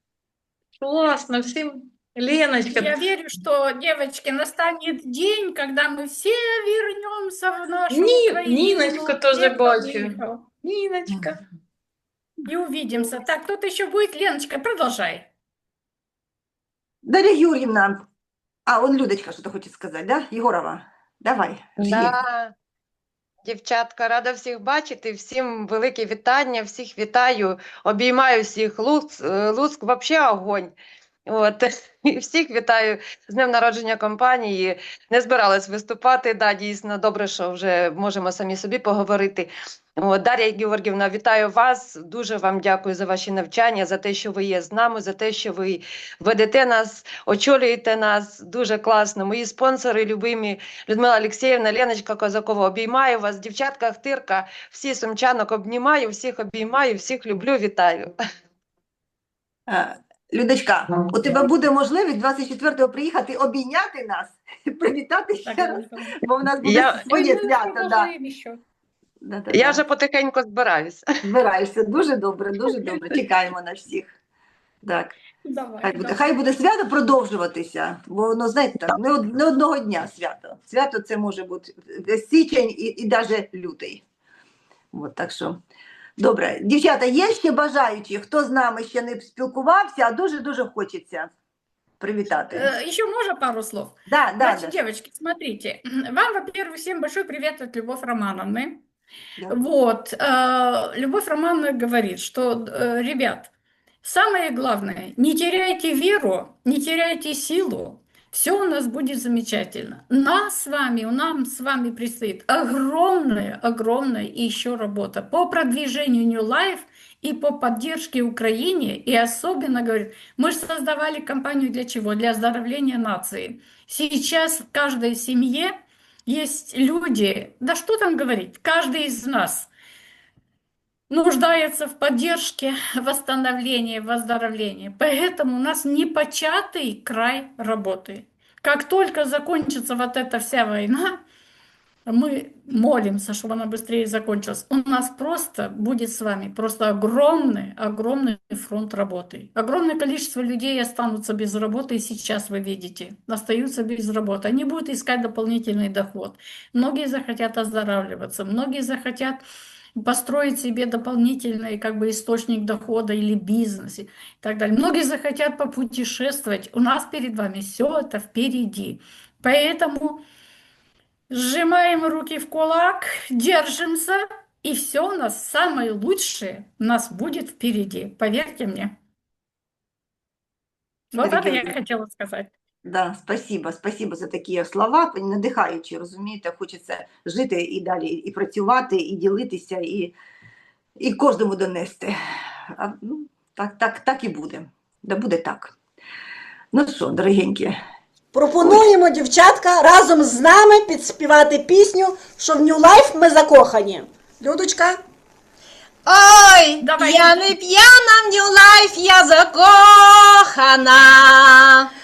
Класно, всім. Леночка, Я верю, что, девочки, настанет день, когда мы все вернемся в нашу Ни- Украину. Ниночку тоже бачу. Ніночка. И увидимся. Так, кто-то еще будет? Леночка, продолжай. Дар'я Юр'ївна, а он Людочка що-то хоче сказати, да? Єгорова, давай. жги. Да. Дівчатка, рада всіх бачити, всім велике вітання, всіх вітаю, обіймаю всіх. Луцьк, е, Луцьк взагалі огонь. От. І всіх вітаю з днем народження компанії. Не збиралась виступати. Да, дійсно, добре, що вже можемо самі собі поговорити. Дар'я Георгівна, вітаю вас. Дуже вам дякую за ваші навчання, за те, що ви є з нами, за те, що ви ведете нас, очолюєте нас. Дуже класно. Мої спонсори, любимі Людмила Олексіївна, Леночка Козакова, обіймаю вас, дівчатка Ахтирка, всі сумчанок обнімаю, всіх обіймаю, всіх люблю, вітаю. Людочка, у тебе буде можливість 24-го приїхати обійняти нас, привітати ще раз, бо в нас буде Я- своє свято. Да. Да, да, Я вже потихеньку збираюся. Збираюся Дуже добре, дуже добре. Чекаємо на всіх. Так. Давай, хай, буде, хай буде свято продовжуватися, бо воно, знаєте, так, не, од, не одного дня свято. Свято це може бути січень і, і навіть лютий. От, так що. Добре, дівчата, є ще бажаючі, хто з нами ще не спілкувався, а дуже-дуже хочеться привітати. Еще можно пару слов? Да, да. Значит, да. девочки, смотрите. Вам, во-первых, всем большой привет от Любовь Романовны. Вот, э, Любовь Романовна говорит, что, э, ребят, самое главное, не теряйте веру, не теряйте силу, все у нас будет замечательно. Нас с вами, у нам с вами предстоит огромная, огромная еще работа по продвижению New Life и по поддержке Украине, и особенно, говорит, мы же создавали компанию для чего? Для оздоровления нации. Сейчас в каждой семье есть люди, да что там говорить, каждый из нас нуждается в поддержке, восстановлении, выздоровлении. Поэтому у нас непочатый край работы. Как только закончится вот эта вся война, мы молимся, чтобы она быстрее закончилась. У нас просто будет с вами просто огромный, огромный фронт работы. Огромное количество людей останутся без работы, и сейчас вы видите, остаются без работы. Они будут искать дополнительный доход. Многие захотят оздоравливаться, многие захотят построить себе дополнительный как бы источник дохода или бизнес и так далее. Многие захотят попутешествовать. У нас перед вами все это впереди. Поэтому Сжимаем руки в кулак, держимся, и все у нас самое лучшее у нас будет впереди. Поверьте мне. Вот это я хотела сказать. Да, спасибо, спасибо за такі слова, надихаючі, розумієте, хочеться жити і далі, і працювати, і ділитися, і, і кожному донести. А, ну, так, так, так і буде. Да буде так. Ну що, дорогенькі, Пропонуємо, дівчатка, разом з нами підспівати пісню, що в New Life ми закохані. Людочка. Ой, Давай. я не п'яна в New Life, я закохана.